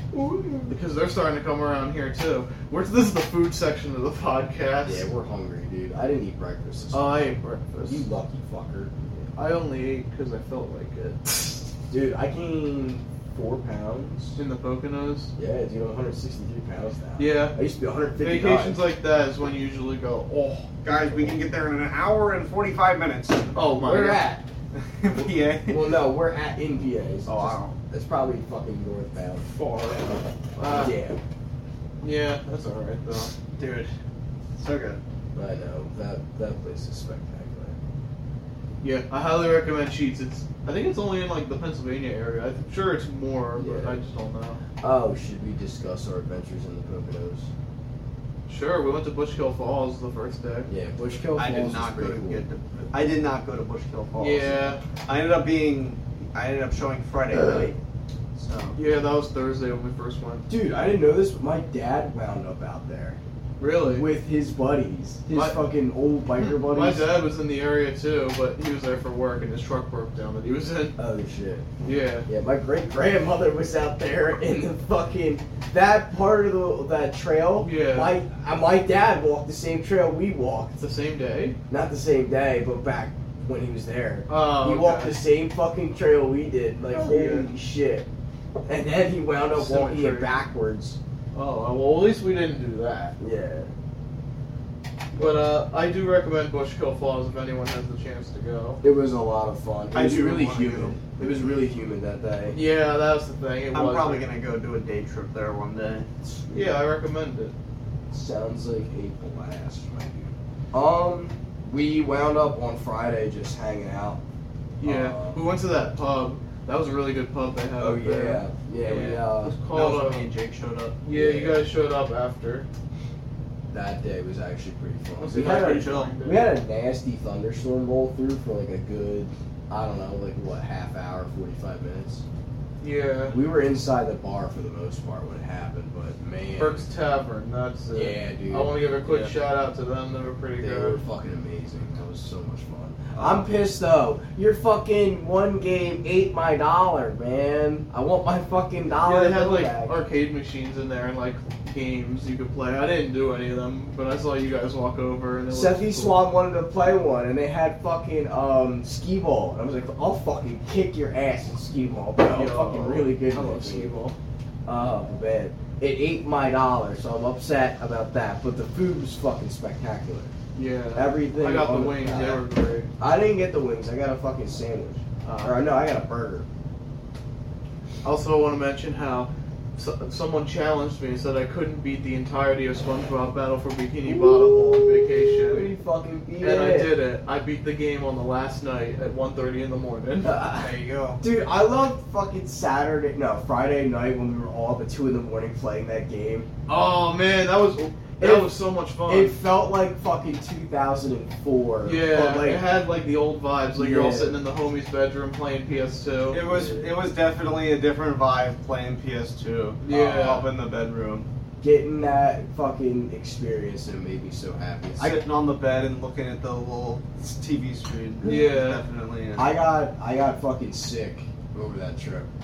because they're starting to come around here too. Where's this is the food section of the podcast? Yeah, we're Mm. hungry, dude. I didn't eat breakfast. This Oh, I ate morning. you breakfast. lucky fucker. I only ate because I felt like it. Dude, I gained four pounds. In the Poconos. Yeah, dude, I'm 163 pounds now. Yeah. I used to be 150. Vacations like that is when you usually go. Oh, Guys, we can get there in an hour and 45 minutes. oh my. Where God. at? PA. Well, no, we're at NBA. So Oh, I just- don't. That's probably fucking northbound. Far. Uh, yeah. yeah, that's all right though. Dude. So good. I know that that place is spectacular. Yeah, I highly recommend Sheets. It's I think it's only in like the Pennsylvania area. I'm sure it's more, but Yeah. I just don't know. Oh, should we discuss our adventures in the Poconos? Sure, we went to Bushkill Falls the first day. Yeah, Bushkill Falls I did is not go pretty to cool. get to, I did not go to Bushkill Falls. Yeah, I ended up being. I ended up showing Friday night. So. yeah, that was Thursday when we first went. Dude, I didn't know this, but my dad wound up out there Really? with his buddies, his My- fucking old biker My buddies. dad was in the area too, but he was there for work and his truck broke down that he was in. Oh shit! Yeah. Yeah, my great grandmother was out there in the fucking that part of the that trail. Yeah. my uh, my dad walked the same trail we walked, The same day? not the same day, but back when he was there. Oh, He walked okay. the same fucking trail we did. Like, Oh, holy yeah. shit. And then he wound up Similar walking it trail. backwards. Oh, well, at least we didn't do that. Yeah. But uh, I do recommend Bushkill Falls if anyone has the chance to go. It was a lot of fun. It I was do really wanna humid. It was really humid that day. Yeah, that was the thing. It I'm was. probably gonna go do a day trip there one day. Yeah, I recommend it. Sounds like a blast, my dude. Um, we wound up on Friday just hanging out. Yeah, Uh, we went to that pub. That was a really good pub they had. Oh up there. yeah, yeah. We Yeah. uh, It's That called. was when uh, me and Jake showed up. yeah, you guys showed up after. that day was actually pretty fun. Let's We see if I had, can a, show. we had a nasty thunderstorm roll through for like a good, I don't know, like what half hour, forty five minutes. Yeah. We were inside the bar for the most part when it happened, but man, Burke's Tavern, that's it. yeah, dude, I want to give a quick Yeah. shout out to them. They were pretty they were good. Uh, fucking amazing. That was so much fun. I'm pissed though. Your fucking one game ate my dollar, man. I want my fucking Yeah, dollar. they had like back. arcade machines in there and like games you could play. I didn't do any of them, but I saw you guys walk over and it Seth E. was Swan wanted to play one, and they had fucking um skee ball. And I was like, I'll fucking kick your ass in skee ball, bro. I'm fucking really good. I at love it, skee dude. ball. Oh man, it ate my dollar, so I'm upset about that. But the food was fucking spectacular. Yeah. Everything. I got the on wings. They uh, were great. Uh, I didn't get the wings. I got a fucking sandwich. Uh, Or no, I got a burger. Also, want to mention how so- someone challenged me and said I couldn't beat the entirety of SpongeBob Battle for Bikini Bottom on Pretty vacation, fucking beat and I did it. I beat the game on the last night at 1:30 in the morning. There you go. Dude, I loved fucking Saturday, no, Friday night when we were all up at 2 in the morning playing that game. Oh man, that was that It- was so much fun. It felt like fucking 2004. yeah, but like, it had like the old vibes, like you're all Yeah. sitting in the homie's bedroom playing PS2. It was it was definitely a different vibe playing PS2. Yeah. uh, Oh. up in the bedroom, getting that fucking experience and it made me so happy. I, sitting on the bed and looking at the little TV screen. Yeah. definitely. I got I got fucking sick over that trip,